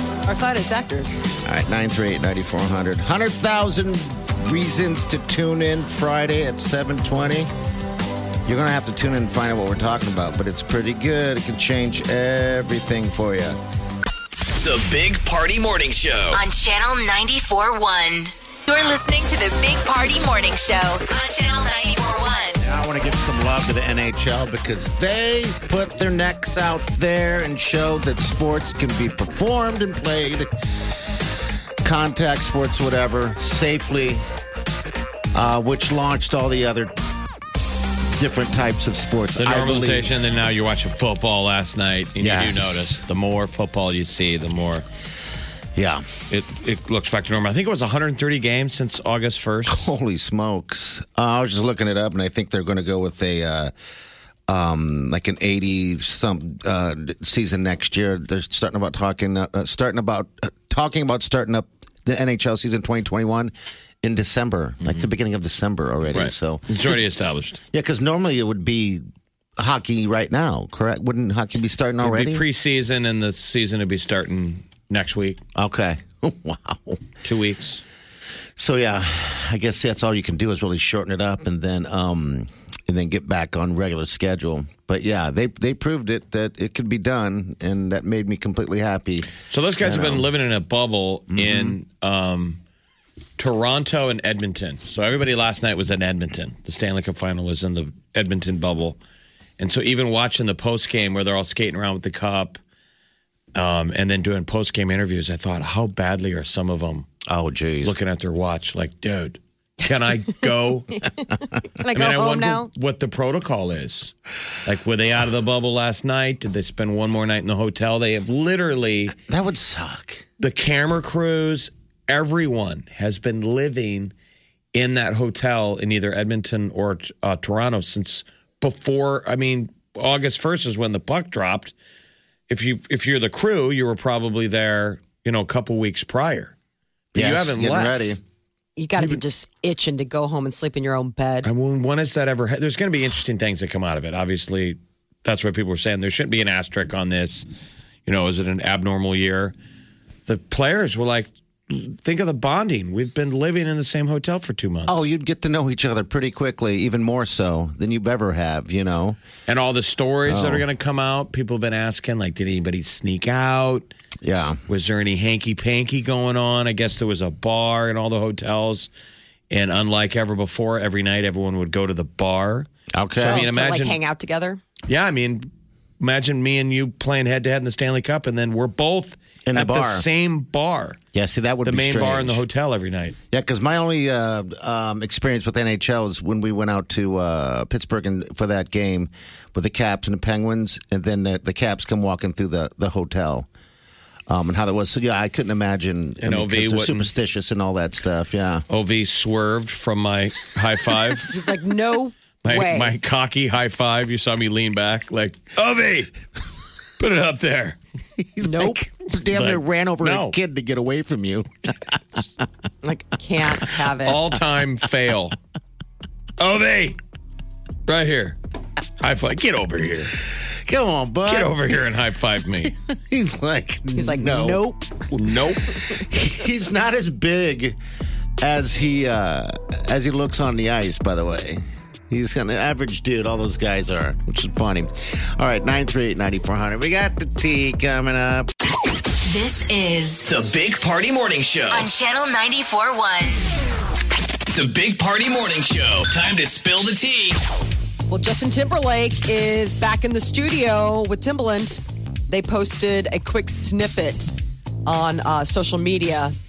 Our finest actors. All right, 938 9400. 100,000 reasons to tune in Friday at 720. You're going to have to tune in and find out what we're talking about, but it's pretty good. It can change everything for you. The Big Party Morning Show. on Channel 94.1. You're listening to the Big Party Morning Show on Channel 94.1. Now I want to give some love to the NHL because they put their necks out there and showed that sports can be performed and played, contact sports, whatever, safely, uh, which launched all the other different types of sports. The I believe. normalization, then now you're watching football last night, and you Yes. do notice the more football you see, the more Yeah. it, it looks back to normal. I think it was 130 games since August 1st. Holy smokes! Uh, I was just looking it up, and I think they're going to go with a uh, um, like an eighty some uh, season next year. They're starting about talking uh, uh, starting about uh, talking about starting up the NHL season twenty twenty one in December, like the beginning of December already. So it's already established. yeah, because normally it would be hockey right now, correct? Wouldn't hockey be starting It'd already? be preseason, and the season would be starting next week, okay. wow. two weeks. So yeah, I guess that's all you can do is really shorten it up and then um and then get back on regular schedule. But yeah, they they proved it that it could be done and that made me completely happy. So those guys have been living in a bubble in um, Toronto and Edmonton. So everybody last night was in Edmonton. The Stanley Cup final was in the Edmonton bubble, and so even watching the post game where they're all skating around with the cup, um, and then doing post game interviews, I thought, how badly are some of them Oh geez. looking at their watch? Like, dude, can I go? Can I I go mean, I home wonder now? what the protocol is. Like, were they out of the bubble last night? Did they spend one more night in the hotel? They have literally that would suck. the camera crews, everyone has been living in that hotel in either Edmonton or uh, Toronto since before. I mean, August first is when the puck dropped. If you if you're the crew, you were probably there, you know, a couple weeks prior. But you Yes, haven't getting left. ready. You got to be just itching to go home and sleep in your own bed. I mean, when is that ever? There's going to be interesting things that come out of it. Obviously, that's what people were saying. There shouldn't be an asterisk on this. You know, is it an abnormal year? The players were like, think of the bonding. We've been living in the same hotel for two months. Oh, you'd get to know each other pretty quickly, even more so than you've ever have, you know. and all the stories that are going to come out. People have been asking, like, did anybody sneak out? Yeah. Was there any hanky panky going on? I guess there was a bar in all the hotels. And unlike ever before, every night everyone would go to the bar. Okay. So, I mean, Oh, to like imagine hang out together. Yeah, I mean, imagine me and you playing head to head in the Stanley Cup, and then we're both In the at bar. the same bar, yeah, see that would the be main bar in strange. the hotel every night. Yeah, because my only uh, um, experience with NHL is when we went out to uh, Pittsburgh and for that game with the Caps and the Penguins, and then the, the Caps come walking through the the hotel, um, and how that was. So yeah, I couldn't imagine. I And mean, OV 'cause they're wouldn't- superstitious and all that stuff. Yeah, Ov swerved from my high five, He's like, no my, way. my cocky high five. You saw me lean back, like Ov, put it up there. nope. damn, they Like, ran over no. a kid to get away from you. Like, can't have it. All time fail. Ov, right here. High five. Get over here. Come on, bud. Get over here and high five me. He's like, He's like, no, nope. nope. he's not as big as he uh, as he looks on the ice. By the way, he's an average dude. All those guys are, which is funny. All right, nine three eight ninety four hundred. We got the tea coming up. This is The Big Party Morning Show. on Channel 94.1. The Big Party Morning Show. Time to spill the tea. Well, Justin Timberlake is back in the studio with Timbaland. They posted a quick snippet on uh, social media.